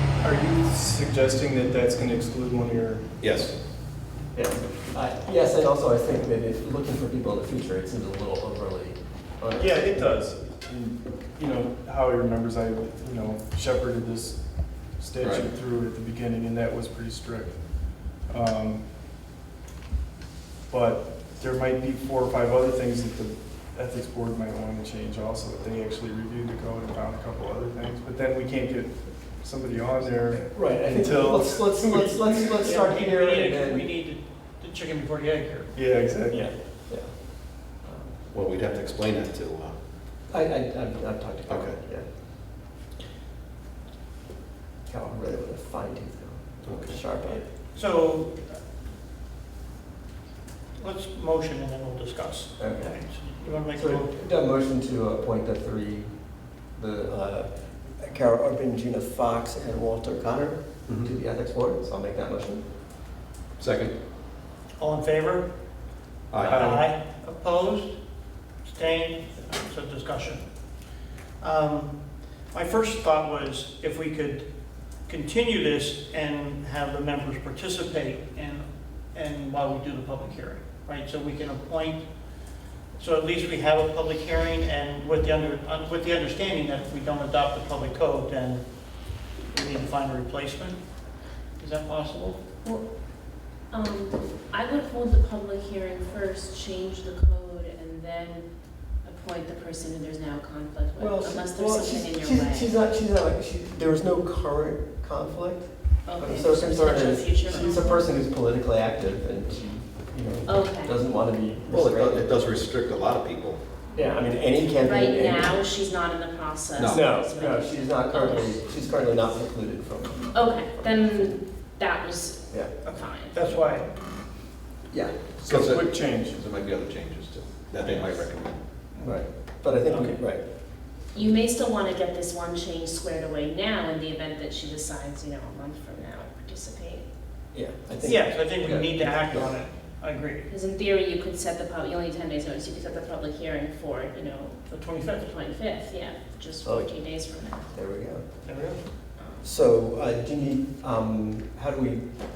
Are you suggesting that that's going to exclude one of your? Yes, Uh, Yes, and also I think that if looking for people in the future, it seems a little overly. uh, onerous. Yeah, it does. And, You know, how he remembers I, you know, shepherded this statute Right. through at the beginning, and that was pretty strict. Um, But there might be four or five other things that the ethics board might want to change also. If They actually reviewed the code and found a couple other things, but then we can't get somebody on there. Right, I think, Until- let's, let's, let's, let's, let's Yeah, start we- we here need- and We then. need the chicken before the egg here. Yeah, exactly. Yeah. yeah. Um, well, we'd have to explain that to, uh, I, I, I've, I've talked to Carol, Okay. yeah. Carol, I'm really with a fine tooth comb, Okay. sharp eye. So let's motion and then we'll discuss. Okay. You want to make a So, vote? done motion to appoint the three, the, uh, Carol Urban, Gina Fox, and Walter Connor to Mm-hmm. the ethics board, so I'll make that motion. second. All in favor? Aye. Opposed? Abstained? So discussion. Um, My first thought was if we could continue this and have the members participate and, and while we do the public hearing, right? So we can appoint, so at least we have a public hearing and with the under, un- with the understanding that if we don't adopt the public code, then we need to find a replacement. Is that possible? Um, I would hold the public hearing first, change the code, and then appoint the person who there's now a conflict Well, with, unless there's well, something she's- in your she's- way. She's not, she's not, like- she, there was no current conflict. but Okay, So so concerned potential is, future she's a one. person who's politically active and she, you know, Okay, doesn't want to be Well, it does- it restricted. does restrict a lot of people. Yeah, I mean, any candidate. right any- now, she's not in the process. No. No, That's no, right. she's not currently, she's currently not precluded from, Okay, then that was yeah, fine. That's why yeah, So Because it- quick change. There might be other changes too, that they might recommend. right. But I think, Okay. we- right, You may still want to get this one change squared away now in the event that she decides, you know, a month from now to participate. yeah, I think. Yes, I think we yeah. need to act on it. I agree. Because in theory, you could set the public, you only need ten days notice, you could set the public hearing for, you know, The the 25th. twenty-fifth, yeah, just Oh. fourteen days from now. There we go. There we go. So, uh, do you need, um, how do we,